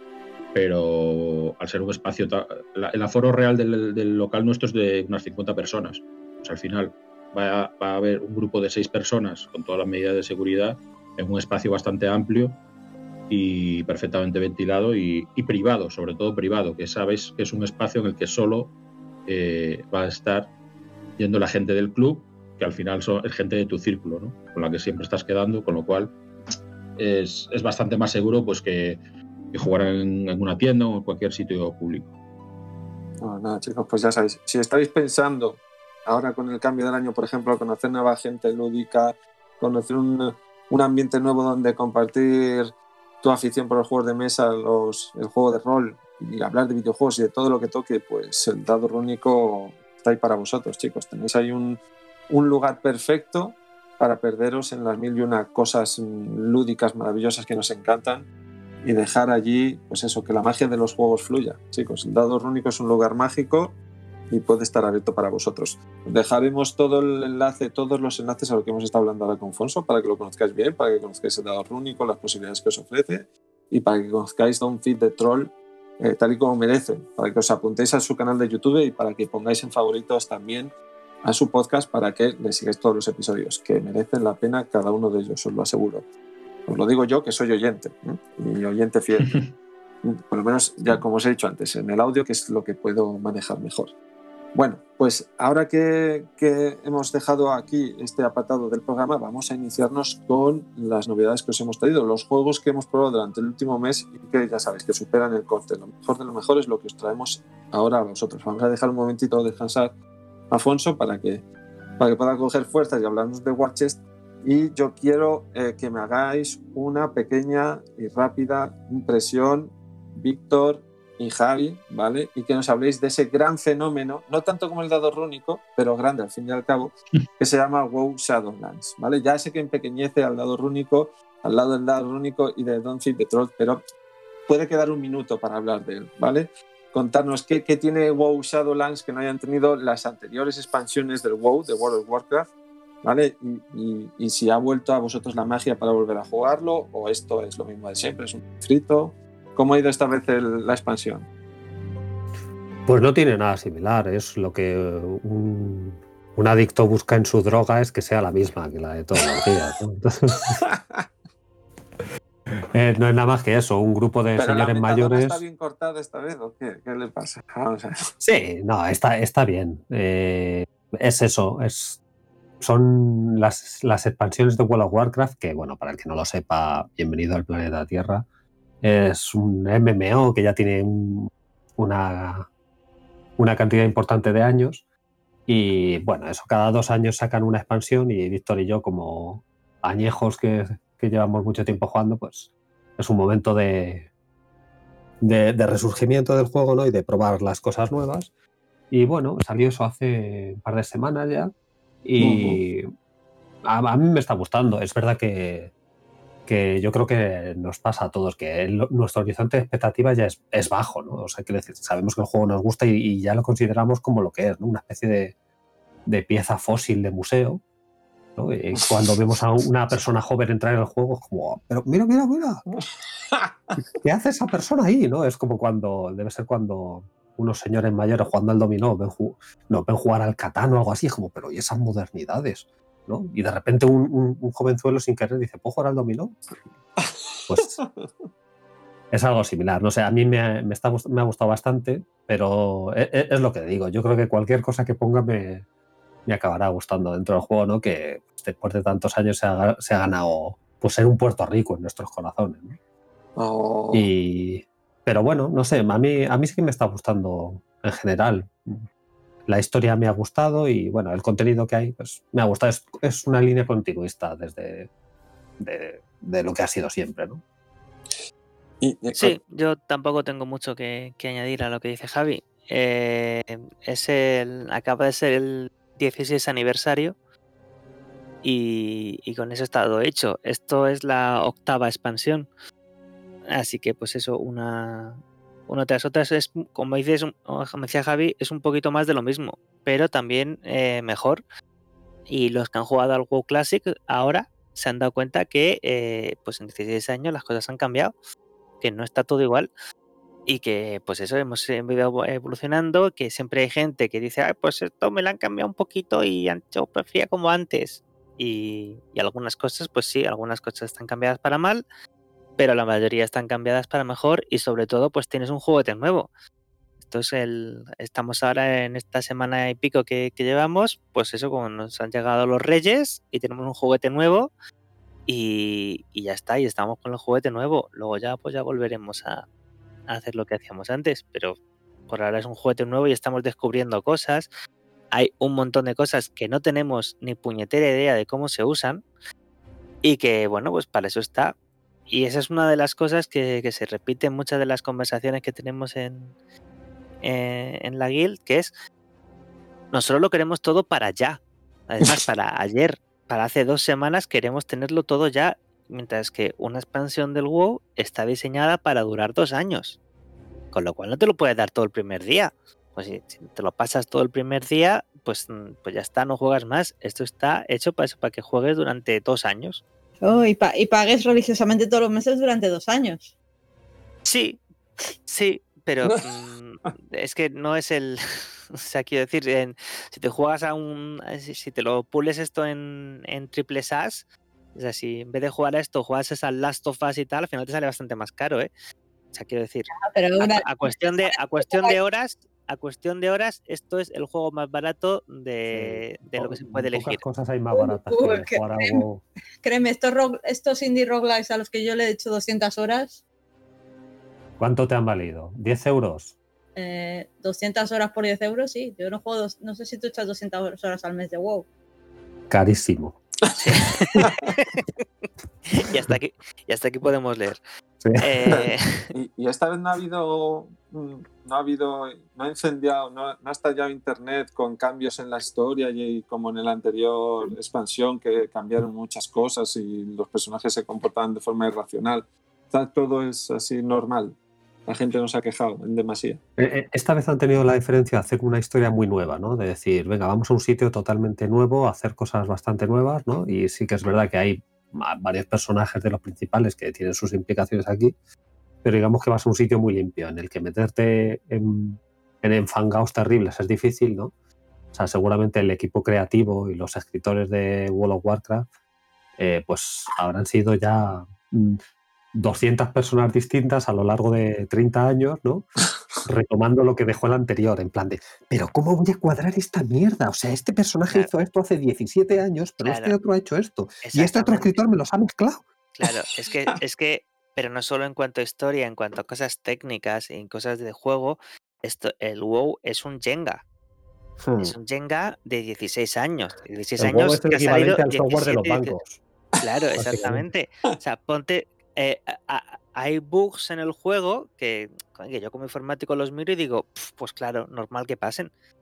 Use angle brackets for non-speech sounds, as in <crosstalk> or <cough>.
pero al ser un espacio. el aforo real del, del local nuestro es de unas 50 personas. Pues al final va a, haber un grupo de 6 personas con todas las medidas de seguridad en un espacio bastante amplio y perfectamente ventilado y, privado, sobre todo privado, que sabes que es un espacio en el que solo eh, va a estar yendo la gente del club, que al final son, es gente de tu círculo, ¿no? con la que siempre estás quedando, con lo cual es, es bastante más seguro pues, que, jugar en, una tienda o en cualquier sitio público. Nada, chicos, pues ya sabéis. Si estáis pensando ahora con el cambio del año, por ejemplo, conocer nueva gente lúdica, conocer un, un ambiente nuevo donde compartir tu afición por los juegos de mesa, los, el juego de rol y hablar de videojuegos y de todo lo que toque, pues el dado rúnico está ahí para vosotros, chicos. Tenéis ahí un, un lugar perfecto para perderos en las mil y una cosas lúdicas maravillosas que nos encantan y dejar allí, pues eso, que la magia de los juegos fluya. Chicos, el dado rúnico es un lugar mágico y puede estar abierto para vosotros. Dejaremos todo el enlace, todos los enlaces a lo que hemos estado hablando ahora con Fonso para que lo conozcáis bien, para que conozcáis el dado rúnico, las posibilidades que os ofrece y para que conozcáis Don Feed de Troll eh, tal y como merecen, para que os apuntéis a su canal de YouTube y para que pongáis en favoritos también a su podcast para que le sigáis todos los episodios, que merecen la pena cada uno de ellos, os lo aseguro. Os lo digo yo que soy oyente, y oyente fiel. <laughs> Por lo menos, ya como os he dicho antes, en el audio, que es lo que puedo manejar mejor. Bueno, pues ahora que, hemos dejado aquí este apartado del programa, vamos a iniciarnos con las novedades que os hemos traído, los juegos que hemos probado durante el último mes y que ya sabéis que superan el corte. Lo mejor de lo mejor es lo que os traemos ahora a vosotros. Vamos a dejar un momentito descansar a Afonso para que, para que pueda coger fuerzas y hablarnos de Warchest. Y yo quiero eh, que me hagáis una pequeña y rápida impresión, Víctor, y Javi, ¿vale? Y que nos habléis de ese gran fenómeno, no tanto como el dado rúnico, pero grande al fin y al cabo, que se llama WoW Shadowlands, ¿vale? Ya sé que empequeñece al dado rúnico, al lado del dado rúnico y de Don't Feed the Troll, pero puede quedar un minuto para hablar de él, ¿vale? Contarnos qué, qué tiene WoW Shadowlands que no hayan tenido las anteriores expansiones del WoW, de World of Warcraft, ¿vale? Y, y, si ha vuelto a vosotros la magia para volver a jugarlo, o esto es lo mismo de siempre, es un frito. ¿Cómo ha ido esta vez la expansión? Pues no tiene nada similar. Es lo que un, adicto busca en su droga es que sea la misma que la de todos los días. <laughs> Eh, ¿no? es nada más que eso, un grupo de señores mayores. ¿Está bien cortada esta vez o qué? ¿Qué le pasa? <laughs> Sí, no, está, está bien. Eh, es eso, es, son las, las expansiones de World of Warcraft, que bueno, para el que no lo sepa, bienvenido al planeta Tierra. Es un MMO que ya tiene una, una cantidad importante de años. Y bueno, eso, cada dos años sacan una expansión y Víctor y yo, como añejos que, llevamos mucho tiempo jugando, pues es un momento de, de, resurgimiento del juego ¿no? y de probar las cosas nuevas. Y bueno, salió eso hace un par de semanas ya. Y a, mí me está gustando. Es verdad que que yo creo que nos pasa a todos, que nuestro horizonte de expectativa ya es, bajo, ¿no? O sea, que sabemos que el juego nos gusta y, ya lo consideramos como lo que es, ¿no? Una especie de, pieza fósil de museo. ¿no? Y <laughs> cuando vemos a una persona joven entrar en el juego, es como, pero mira, mira, mira, <laughs> ¿qué hace esa persona ahí? ¿no? Es como cuando, debe ser cuando unos señores mayores jugando al dominó ven, no, ven jugar al catán o algo así, es como, pero ¿y esas modernidades? Y de repente un, jovenzuelo sin querer dice, ¿puedo jugar al dominó? Pues <laughs> es algo similar. No sé, a mí me, está, me ha gustado bastante, pero e, e, es, lo que digo. Yo creo que cualquier cosa que ponga me, acabará gustando dentro del juego, ¿no? Que después de tantos años se ha, ganado pues, ser un Puerto Rico en nuestros corazones. Oh. Y, pero bueno, no sé, a mí, a mí sí que me está gustando en general la historia me ha gustado y bueno, el contenido que hay pues me ha gustado. Es, una línea continuista desde de, lo que ha sido siempre, ¿no? sí, yo tampoco tengo mucho que, añadir a lo que dice Javi. Eh, es el, acaba de ser el 16 aniversario y, y, con eso está todo hecho. Esto es la octava expansión. Así que pues eso, una, una tras otra es, como dices, como decía Javi, es un poquito más de lo mismo, pero también eh, mejor. Y los que han jugado al WoW Classic ahora se han dado cuenta que eh, pues en 16 años las cosas han cambiado, que no está todo igual y que pues eso hemos ido evolucionando, que siempre hay gente que dice, Ay, pues esto me lo han cambiado un poquito y yo prefería como antes. Y, y algunas cosas, pues sí, algunas cosas están cambiadas para mal pero la mayoría están cambiadas para mejor y sobre todo pues tienes un juguete nuevo. Entonces el, estamos ahora en esta semana y pico que, llevamos, pues eso, como nos han llegado los reyes y tenemos un juguete nuevo y, ya está, y estamos con el juguete nuevo. Luego ya pues ya volveremos a, a hacer lo que hacíamos antes, pero por ahora es un juguete nuevo y estamos descubriendo cosas. Hay un montón de cosas que no tenemos ni puñetera idea de cómo se usan y que bueno, pues para eso está y esa es una de las cosas que, se repite en muchas de las conversaciones que tenemos en, eh, en la guild, que es, nosotros lo queremos todo para ya. Además, <laughs> para ayer, para hace dos semanas, queremos tenerlo todo ya mientras que una expansión del WoW está diseñada para durar dos años. Con lo cual no te lo puedes dar todo el primer día. Pues si, si te lo pasas todo el primer día, pues, mm, pues ya está, no juegas más. Esto está hecho para, eso, para que juegues durante dos años. Oh, y, pa- y pagues religiosamente todos los meses durante dos años. Sí, sí, pero mm, es que no es el. <laughs> O sea, quiero decir, en- si te juegas a un. Si, si te lo pules esto en, en triple SAS, o sea, si en vez de jugar a esto juegas esa Last of Us y tal, al final te sale bastante más caro, ¿eh? O sea, quiero decir, Ah, Pero a, una- a cuestión de, a cuestión de <laughs> horas, a cuestión de horas, esto es el juego más barato de, de lo que se puede Pocas elegir. cosas hay más baratas Uh, que que- jugar <laughs> algo. créeme, estos indie roguelikes a los que yo le he hecho 200 horas, ¿Cuánto te han valido? ¿10 euros? eh, 200 horas por 10 euros, sí. Yo no juego, dos- no sé si tú echas 200 horas al mes de WoW. Carísimo. Sí. <laughs> y, hasta aquí, y hasta aquí podemos leer. Sí. Eh, <laughs> Y, y esta vez no ha habido, mm, no ha habido, no ha incendiado, no, no ha estallado internet con cambios en la historia y como en el anterior expansión que cambiaron muchas cosas y los personajes se comportaban de forma irracional. Está- Todo es así normal. La gente no se ha quejado en demasía. Eh, eh, Esta vez han tenido la diferencia de hacer una historia muy nueva, ¿no? De decir, venga, vamos a un sitio totalmente nuevo, a hacer cosas bastante nuevas, ¿no? Y sí que es verdad que hay varios personajes de los principales que tienen sus implicaciones aquí, pero digamos que vas a un sitio muy limpio, en el que meterte en, en enfangaos terribles es difícil, ¿no? O sea, seguramente el equipo creativo y los escritores de World of Warcraft, eh, pues habrán sido ya mm, 200 personas distintas a lo largo de 30 años, ¿no? <laughs> retomando lo que dejó el anterior, en plan de, pero ¿cómo voy a cuadrar esta mierda? O sea, este personaje Claro. hizo esto hace 17 años, pero este otro ha hecho esto. Y este otro escritor me los ha mezclado. Claro, es que, <laughs> es que, pero no solo en cuanto a historia, en cuanto a cosas técnicas y en cosas de juego, esto, el WoW es un Jenga. Es un Jenga de 16 años. de 16 Hmm. El juego años es el que ha al software de los 17, 18. bancos. Claro, exactamente. O sea, ponte. Eh, hay bugs en el juego que, yo como informático los miro y digo, "Pf, pues claro, normal que pasen.